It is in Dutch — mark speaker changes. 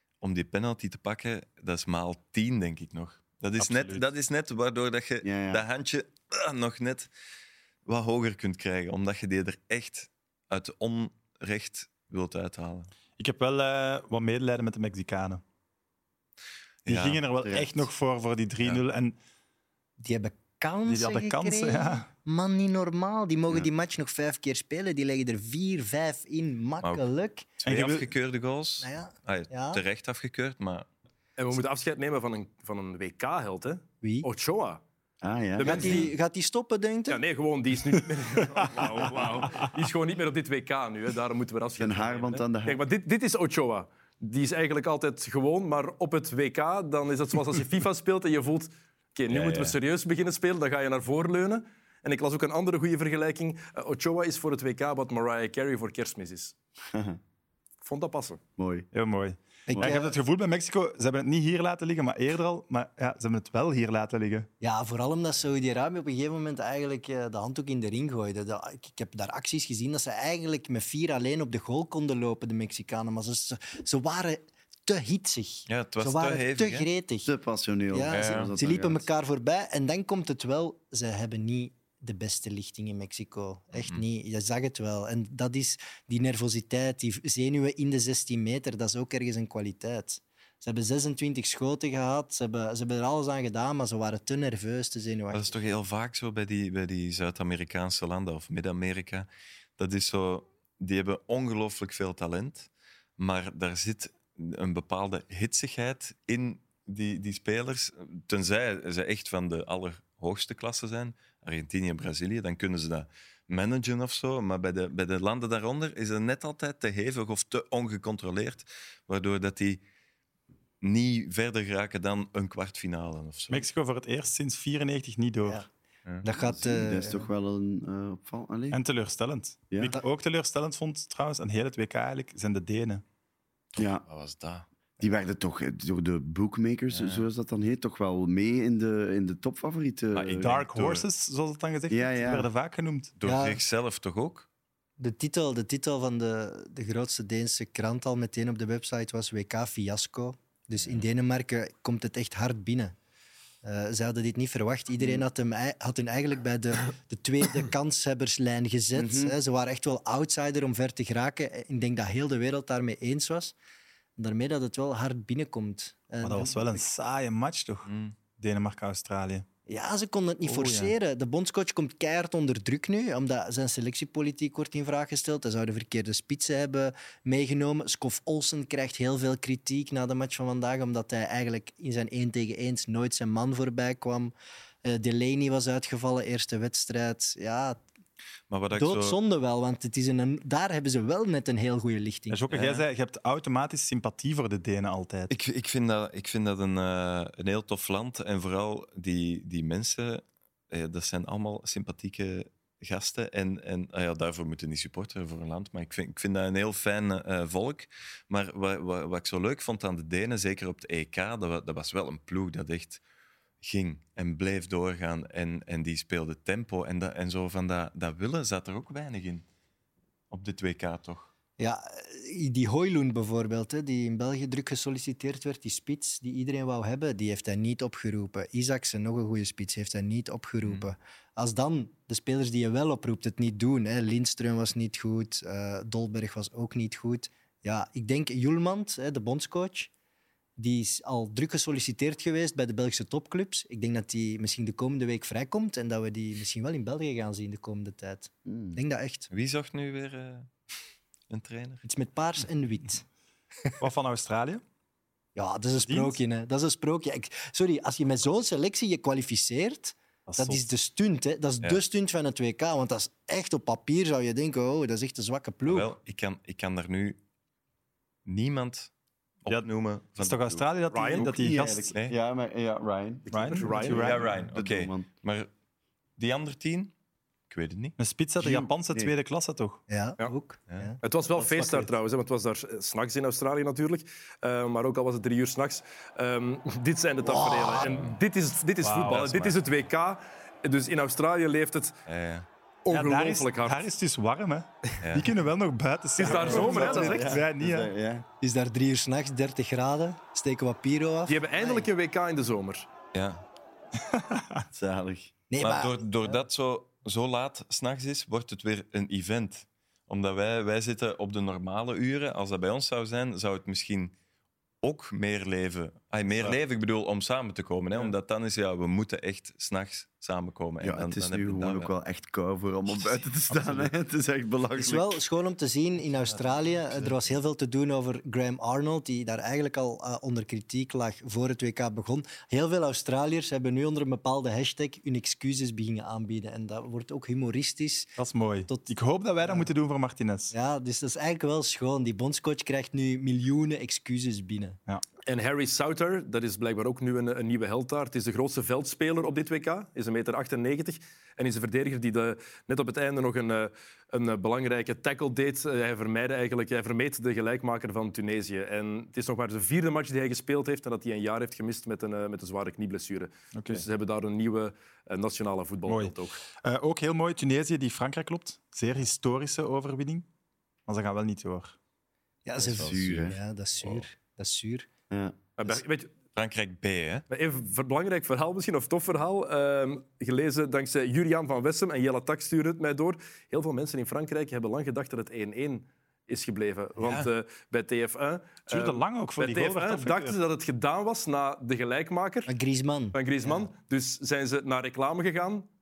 Speaker 1: om die penalty te pakken, dat is maal tien, denk ik nog. Dat is, net,
Speaker 2: Absoluut.
Speaker 1: dat is net waardoor dat je
Speaker 3: Ja, ja.
Speaker 1: dat handje ah, nog net wat hoger kunt krijgen, omdat je die er echt uit onrecht wilt uithalen.
Speaker 2: Ik heb wel eh, wat medelijden met de Mexicanen. Die
Speaker 1: Ja,
Speaker 2: gingen er wel
Speaker 3: terecht.
Speaker 2: echt nog voor, voor die 3-0. En
Speaker 4: Die hebben kansen
Speaker 2: die hadden kansen,
Speaker 4: gekregen.
Speaker 2: ja.
Speaker 4: Man, niet normaal. Die mogen
Speaker 3: Ja.
Speaker 4: die match nog vijf keer spelen. Die leggen er vier, vijf in. Makkelijk.
Speaker 1: Twee
Speaker 2: je wil-
Speaker 1: afgekeurde goals.
Speaker 4: Nou ja,
Speaker 1: Ah, ja,
Speaker 4: ja.
Speaker 1: Terecht afgekeurd, maar
Speaker 5: En we moeten afscheid nemen van een, van een WK-held, hè?
Speaker 4: Wie?
Speaker 5: Ochoa.
Speaker 3: Ah ja.
Speaker 5: De
Speaker 4: Oh, Gaat
Speaker 5: mensen die...
Speaker 4: die, gaat die stoppen, denkt u?
Speaker 5: Ja, nee, gewoon, die is nu niet meer... Wauw, wauw. Die is gewoon niet meer op dit WK nu, hè. Daarom moeten we er afscheid
Speaker 3: Een
Speaker 5: van nemen,
Speaker 3: haarband
Speaker 5: hè.
Speaker 3: aan de
Speaker 5: Kijk,
Speaker 3: haar.
Speaker 5: maar dit, dit is Ochoa. Die is eigenlijk altijd gewoon, maar op het WK dan is dat zoals als je FIFA speelt en je voelt... Oké, nu
Speaker 1: Ja,
Speaker 5: moeten we
Speaker 1: ja.
Speaker 5: serieus beginnen spelen. Dan ga je naar voren leunen. En ik las ook een andere goede vergelijking. Eh, Ochoa is voor het WK wat Mariah Carey voor kerstmis is. Ik vond dat passen.
Speaker 3: Mooi.
Speaker 2: Heel mooi.
Speaker 4: Ik,
Speaker 2: Maar ik
Speaker 4: eh,
Speaker 2: heb het gevoel bij Mexico, ze hebben het niet hier laten liggen, maar eerder al. Maar ja, ze hebben het wel hier laten liggen.
Speaker 4: Ja, vooral omdat Saudi-Arabië op een gegeven moment eigenlijk eh, de handdoek in de ring gooide. Dat- ik, ik heb daar acties gezien dat ze eigenlijk met vier alleen op de goal konden lopen, de Mexicanen. Maar ze, ze, ze waren te hitsig.
Speaker 1: ja, het was
Speaker 4: ze
Speaker 1: te
Speaker 4: waren
Speaker 1: hevig. hè.
Speaker 4: gretig.
Speaker 3: Te passioneel.
Speaker 4: Ja,
Speaker 3: Zoals
Speaker 4: ze,
Speaker 3: dat
Speaker 4: ze
Speaker 3: dan
Speaker 4: liepen
Speaker 3: gaat.
Speaker 4: elkaar voorbij en dan komt het wel. Ze hebben niet de beste lichting in Mexico. Echt
Speaker 3: Mhm.
Speaker 4: niet. Je zag het wel. En dat is die nervositeit, die zenuwen in de 16 meter, dat is ook ergens een kwaliteit. Ze hebben 26 schoten gehad, ze hebben, ze hebben er alles aan gedaan, maar ze waren te nerveus, te
Speaker 1: Dat
Speaker 4: zenuwachtig.
Speaker 1: is toch heel vaak zo bij die, bij die Zuid-Amerikaanse landen of Midden-Amerika. Dat is zo, die hebben ongelooflijk veel talent, maar daar zit een bepaalde hitsigheid in die, die spelers. Tenzij ze echt van de allerhoogste klasse zijn, Argentinië en Brazilië, dan kunnen ze dat managen of zo. Maar bij de, bij de landen daaronder is het net altijd te hevig of te ongecontroleerd, waardoor dat die niet verder geraken dan een kwartfinale of zo.
Speaker 2: Mexico voor het eerst sinds 94 niet door.
Speaker 4: Ja.
Speaker 1: Ja.
Speaker 4: Dat gaat.
Speaker 3: Zie,
Speaker 4: eh,
Speaker 3: dat is toch wel een eh opval. Allee.
Speaker 2: En teleurstellend.
Speaker 3: Ja.
Speaker 2: Wie ik ook teleurstellend vond, trouwens, aan heel het WK eigenlijk, zijn de Denen.
Speaker 3: Ja,
Speaker 1: Wat was dat?
Speaker 3: die werden toch eh, door de bookmakers,
Speaker 1: Ja.
Speaker 3: zoals dat dan heet, toch wel mee in de, in de topfavorieten. eh,
Speaker 1: Ah, ik-
Speaker 2: Dark
Speaker 1: door.
Speaker 2: Horses, zoals het dan gezegd
Speaker 3: Ja,
Speaker 2: wordt,
Speaker 3: ja.
Speaker 2: werden vaak genoemd.
Speaker 1: Door
Speaker 4: Ja.
Speaker 1: zichzelf toch ook?
Speaker 4: De titel, de titel van de, de grootste Deense krant al meteen op de website was WK Fiasco. Dus in Denemarken komt het echt hard binnen. Eh ze hadden dit niet verwacht. Iedereen had hem, ei- had hun eigenlijk bij de, de tweede kanshebberslijn gezet. hè. Ze waren echt wel outsider om ver te geraken. Ik denk dat heel de wereld daarmee eens was. Daarmee dat het wel hard binnenkomt. En-
Speaker 2: Maar dat was wel een saaie match, toch?
Speaker 5: Mm.
Speaker 2: Denemarken-Australië.
Speaker 4: ja, ze konden het niet
Speaker 2: Oh, ja.
Speaker 4: forceren. De bondscoach komt keihard onder druk nu, omdat zijn selectiepolitiek wordt in vraag gesteld. Hij zou de verkeerde spitsen hebben meegenomen. Skof Olsen krijgt heel veel kritiek na de match van vandaag, omdat hij eigenlijk in zijn 1 tegen 1 nooit zijn man voorbij kwam. Eh, Delaney was uitgevallen, eerste wedstrijd. Ja,
Speaker 1: Maar wat ik zo...
Speaker 4: Doodzonde wel, want het is een, daar hebben ze wel net een heel goede lichting.
Speaker 2: Jocke, jij zei, je hebt automatisch sympathie voor de Denen altijd.
Speaker 1: Ik, ik vind dat, ik vind dat een, eh, een heel tof land. En vooral die, die mensen, eh, dat zijn allemaal sympathieke gasten. En, en ah ja, daarvoor moeten niet supporteren voor een land. Maar ik vind, ik vind dat een heel fijn eh, volk. Maar wat, wat, wat ik zo leuk vond aan de Denen, zeker op het EK, dat, wa- dat was wel een ploeg dat echt ging en bleef doorgaan. En, en die speelde tempo. En, dat, en zo van dat, dat willen zat er ook weinig in. Op dit WK toch?
Speaker 4: Ja, eh, die Hoyloen bijvoorbeeld, hè, die in België druk gesolliciteerd werd, die spits die iedereen wou hebben, die heeft hij niet opgeroepen. Isaacsen, nog een goede spits, heeft hij niet opgeroepen. Als dan de spelers die je wel oproept het niet doen, hè, Lindström was niet goed, eh, Dolberg was ook niet goed. Ja, ik denk Julmand, hè, de bondscoach, die is al druk gesolliciteerd geweest bij de Belgische topclubs. Ik denk dat die misschien de komende week vrijkomt en dat we die misschien wel in België gaan zien de komende tijd.
Speaker 3: Mm.
Speaker 4: Ik denk dat echt.
Speaker 1: Wie zocht nu weer eh, een trainer?
Speaker 4: Iets met paars en wit.
Speaker 2: Wat van Australië?
Speaker 4: Ja, dat is een
Speaker 2: Verdiend.
Speaker 4: sprookje. Hè. Dat is een sprookje. Ik- sorry, als je met zo'n selectie je kwalificeert, dat,
Speaker 2: zot.
Speaker 4: is de stunt. Hè. Dat is
Speaker 1: Ja.
Speaker 4: de stunt van het WK. Want dat is echt op papier zou je denken, oh, dat is echt een zwakke ploeg.
Speaker 1: Wel, ik kan, ik kan daar nu niemand
Speaker 2: Ja,
Speaker 1: opnoemen. van
Speaker 2: Het is
Speaker 1: de
Speaker 2: toch
Speaker 1: ploeg.
Speaker 2: Australië dat die,
Speaker 5: Ryan?
Speaker 2: dat die
Speaker 3: Ja,
Speaker 2: gast...
Speaker 1: Nee?
Speaker 3: Ja, maar, ja, Ryan.
Speaker 2: Ryan?
Speaker 5: Ryan?
Speaker 1: Ja, Ryan. Oké.
Speaker 3: De doelman.
Speaker 1: Maar die andere tien? Ik weet het niet.
Speaker 2: Een spits uit de
Speaker 3: Gio-
Speaker 2: Japanse
Speaker 3: nee.
Speaker 2: tweede klasse, toch?
Speaker 4: Ja,
Speaker 5: Ja.
Speaker 4: ook. Ja.
Speaker 5: Het was wel feest daar
Speaker 2: smakelijk.
Speaker 5: trouwens, hè, want het was daar eh, 's nachts in Australië natuurlijk. Eh, maar ook al was het drie uur s'nachts. Ehm dit zijn de tafereelen. En dit is, dit is
Speaker 2: Wauw.
Speaker 5: voetbal.
Speaker 2: Dat
Speaker 5: hè.
Speaker 2: is
Speaker 5: Dit is het WK. Dus in Australië leeft het
Speaker 1: Eh, ja.
Speaker 2: Ja, daar, is,
Speaker 5: ongelooflijk hard.
Speaker 2: daar is het dus warm, hè. Die kunnen wel nog buiten zitten.
Speaker 5: daar zomer, hè? Dat is echt-
Speaker 2: Wij niet, hè.
Speaker 3: Ja, ja.
Speaker 4: Het is daar drie uur s'nachts, 30 graden, steken wat piro af.
Speaker 5: Die hebben eindelijk een WK in de zomer.
Speaker 1: ja.
Speaker 3: Zalig.
Speaker 4: Nee,
Speaker 1: maar
Speaker 4: maar-
Speaker 1: door, doordat het zo, zo laat s'nachts is, wordt het weer een event. Omdat wij, wij zitten op de normale uren. Als dat bij ons zou zijn, zou het misschien ook meer leven. Ah, meer leven, ik bedoel, om samen te komen. Hè? Omdat dan is, ja, we moeten echt s'nachts samenkomen. En
Speaker 3: Ja,
Speaker 1: dan,
Speaker 3: het is
Speaker 1: dan eh, heb
Speaker 3: nu
Speaker 1: je dat
Speaker 3: gewoon ook wel echt kou voor allemaal buiten te staan. Hè? Het is echt belangrijk.
Speaker 4: Het is wel schoon om te zien in Australië. eh, Er was heel veel te doen over Graham Arnold, die daar eigenlijk al eh, onder kritiek lag voor het WK begon. Heel veel Australiërs hebben nu onder een bepaalde hashtag hun excuses beginnen aanbieden. En dat wordt ook humoristisch.
Speaker 2: Dat is mooi.
Speaker 4: Tot-
Speaker 2: Ik hoop dat wij dat moeten doen voor Martinez.
Speaker 4: Ja, dus dat is eigenlijk wel schoon. Die bondscoach krijgt nu miljoenen excuses binnen.
Speaker 5: En Harry Souter, dat is blijkbaar ook nu een, een nieuwe held daar. Het is de grootste veldspeler op dit WK, is 1,98 meter. En is een verdediger die de, net op het einde nog een, eh, een eh, belangrijke tackle deed. Eh, Hij, vermijdde eigenlijk, hij vermeed de gelijkmaker van Tunesië. En het is nog maar de vierde match die hij gespeeld heeft en dat hij een jaar heeft gemist met een, eh, met een zware knieblessure. Dus ze hebben daar een nieuwe eh, nationale voetbalheld ook.
Speaker 2: Eh, ook heel mooi, Tunesië die Frankrijk klopt. Zeer historische overwinning. Maar ze gaan wel niet door.
Speaker 4: Ja, ze
Speaker 3: is wel zuur, hè?
Speaker 4: Ja, dat is zuur. Dat is zuur.
Speaker 3: Ja.
Speaker 5: Maar Eh, bij- Weet je,
Speaker 1: Frankrijk B, hè?
Speaker 5: Maar Even een ver- belangrijk verhaal misschien, of tof verhaal. ehm, gelezen dankzij Juriaan van Wessem en Jelle Tak stuurde het mij door. Heel veel mensen in Frankrijk hebben lang gedacht dat het 1-1 is gebleven. Want eh, bij TF1...
Speaker 2: Het duurde
Speaker 5: eh,
Speaker 2: lang ook voor
Speaker 5: bij
Speaker 2: die goal. werd
Speaker 5: TF1 dachten ze
Speaker 2: afgekeurd.
Speaker 5: dat het gedaan was na de gelijkmaker
Speaker 4: Maar Griezmann.
Speaker 5: van Griezmann. Dus zijn ze naar reclame gegaan.